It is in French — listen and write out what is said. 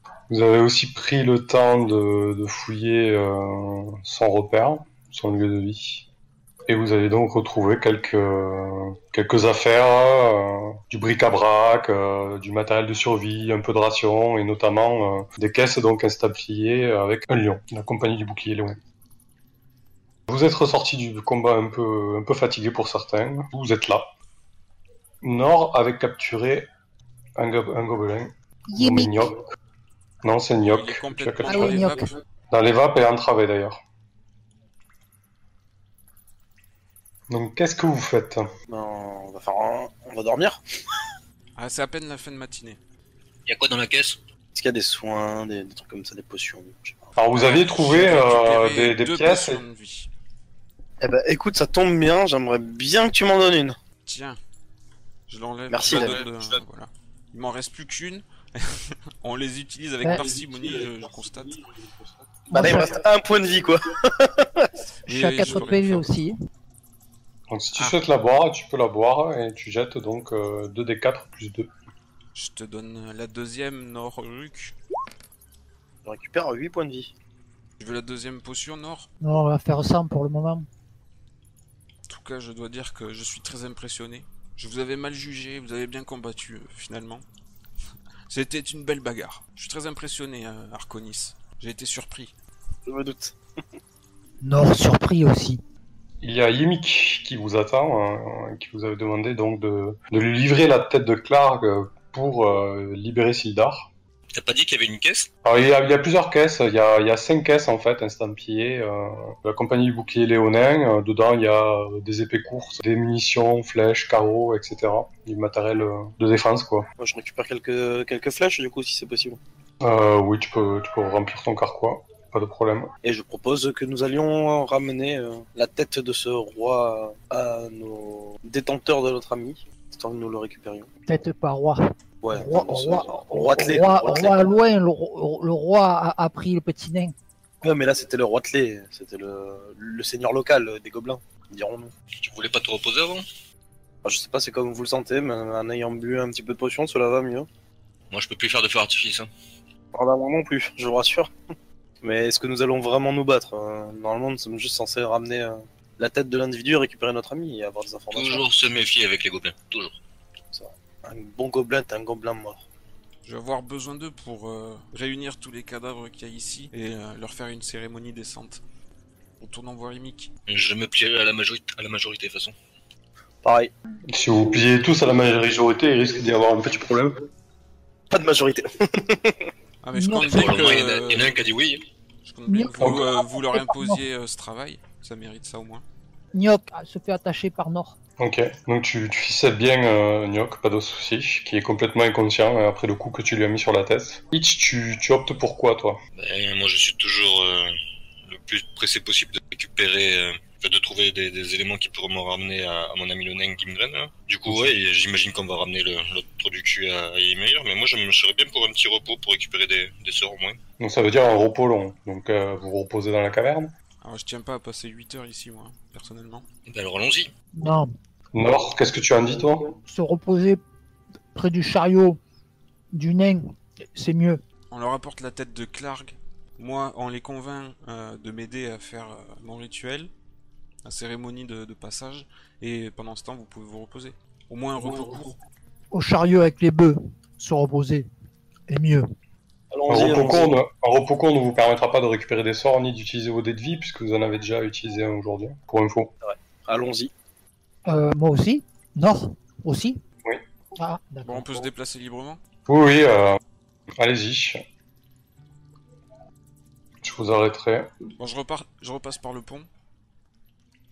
Vous avez aussi pris le temps de, de fouiller euh, son repère, son lieu de vie. Et vous avez donc retrouvé quelques, quelques affaires, euh, du bric-à-brac, euh, du matériel de survie, un peu de rations, et notamment euh, des caisses donc instabiliées avec un lion, la compagnie du bouclier léon. Vous êtes ressorti du combat un peu, un peu fatigué pour certains. Vous êtes là. Nord avait capturé un, go- un gobelin nommé Yébé. Gnoc. Non, c'est Il est Gnoc. Tu as complètement capturé. Ah oui, dans les Gnoc. vapes. Dans les vapes et entravé d'ailleurs. Donc qu'est-ce que vous faites Ben, on va faire un- on va dormir. Ah, c'est à peine la fin de matinée. Y a quoi dans la caisse Est-ce qu'il y a des soins, des, des trucs comme ça, des potions je sais pas. Alors vous aviez trouvé J'ai euh, récupéré des, des deux pièces. potions de vie. Eh ben écoute, ça tombe bien, j'aimerais bien que tu m'en donnes une. Tiens, je l'enlève. Merci, je la David. donne, euh, Je la- voilà. Il m'en reste plus qu'une. On les utilise avec Ouais. parcimonie, je, je constate. Bah là, il me Moi, reste un point de vie quoi. Je suis à Et 4 j'aurais PV pu- aussi. Donc si tu Ah. souhaites la boire, tu peux la boire et tu jettes donc euh, 2d4 plus 2. Je te donne euh, la deuxième, Noruk. Je récupère 8 points de vie. Je veux la deuxième potion, Nor. Non, on va faire 100 pour le moment. En tout cas, je dois dire que je suis très impressionné. Je vous avais mal jugé, vous avez bien combattu, euh, finalement. C'était une belle bagarre. Je suis très impressionné, euh, Arconis. J'ai été surpris. Je me doute. Nord surpris aussi. Il y a Yimik qui vous attend, euh, qui vous avait demandé donc de, de lui livrer la tête de Clark euh, pour euh, libérer Sildar. T'as pas dit qu'il y avait une caisse Alors, il, y a, il y a plusieurs caisses, il y a, il y a cinq caisses en fait estampillées. Euh, la compagnie du bouclier léonin, euh, dedans il y a euh, des épées courtes, des munitions, flèches, carreaux, etc. Du matériel euh, de défense quoi. Moi je récupère quelques, quelques flèches du coup si c'est possible. Euh, oui, tu peux, tu peux remplir ton carquois, pas de problème. Et je propose que nous allions ramener euh, la tête de ce roi à nos détenteurs de notre ami, histoire que nous le récupérions. Peut-être pas roi. Ouais, Roi, on se- roi, on roitelait, roi- on roitelait. roi loin, le, ro- le roi a, a pris le petit nain. Ouais, mais là c'était le roi Tlé, c'était le, le seigneur local euh, des gobelins, dirons-nous. Tu voulais pas te reposer avant Enfin, Ah, je sais pas, c'est comme vous le sentez, mais en ayant bu un petit peu de potion, cela va mieux. Moi, je peux plus faire de feu artifice. Hein. Ah bah, moi non plus, je vous rassure. Mais est-ce que nous allons vraiment nous battre Euh, Normalement, nous sommes juste censés ramener euh, la tête de l'individu, récupérer notre ami et avoir des informations. Toujours se méfier avec les gobelins. Toujours. Un bon gobelin est un gobelin mort. Je vais avoir besoin d'eux pour euh, réunir tous les cadavres qu'il y a ici et euh, leur faire une cérémonie décente. Retournons voir Imic. Je me plierai à la majorité, à la majorité de toute façon. Pareil, Si vous pliez tous à la majorité, il risque d'y avoir un petit problème. pas de majorité. Ah mais je Non. compte bien Pour le moment, il y en a- il y, en a que, un qui a dit oui. hein. je compte bien Mieux que vous, que- euh, vous leur imposiez euh, ce travail. Ça mérite ça au moins. Gnoc se fait attacher par Nord. Ok, donc tu, tu ficelles bien euh, Gnoc, pas de souci, qui est complètement inconscient euh, après le coup que tu lui as mis sur la tête. Itch, tu, tu optes pour quoi toi Ben, moi, je suis toujours euh, le plus pressé possible de récupérer, euh, enfin, de trouver des, des éléments qui pourront me ramener à, à mon ami le nain Gimgren. là. hein. Du coup, ouais, et j'imagine qu'on va ramener le- l'autre du cul à, à Ymir, mais moi, je me serais bien pour un petit repos pour récupérer des, des sœurs au moins. Donc ça veut dire un repos long, donc euh, vous vous reposez dans la caverne. Alors je tiens pas à passer 8 heures ici moi, hein, personnellement. Ben, alors, allons-y. Non, Nord, qu'est-ce que tu en dis toi se reposer près du chariot du nain, c'est mieux. On leur apporte la tête de Clark. Moi, on les convainc euh, de m'aider à faire euh, mon rituel, la cérémonie de, de passage, et pendant ce temps, vous pouvez vous reposer. Au moins un repos court. Au chariot avec les bœufs, se reposer est mieux. Un Allons-y, repos, allons-y. court ne, un repos court ne vous permettra pas de récupérer des sorts ni d'utiliser vos dés de vie puisque vous en avez déjà utilisé un aujourd'hui, pour info. Allons-y. Euh, moi aussi Nord aussi Oui. Ah, Bon, d'accord. on peut se déplacer librement. Oui, oui, euh, allez-y. Je vous arrêterai. Bon, je repars, je repasse par le pont.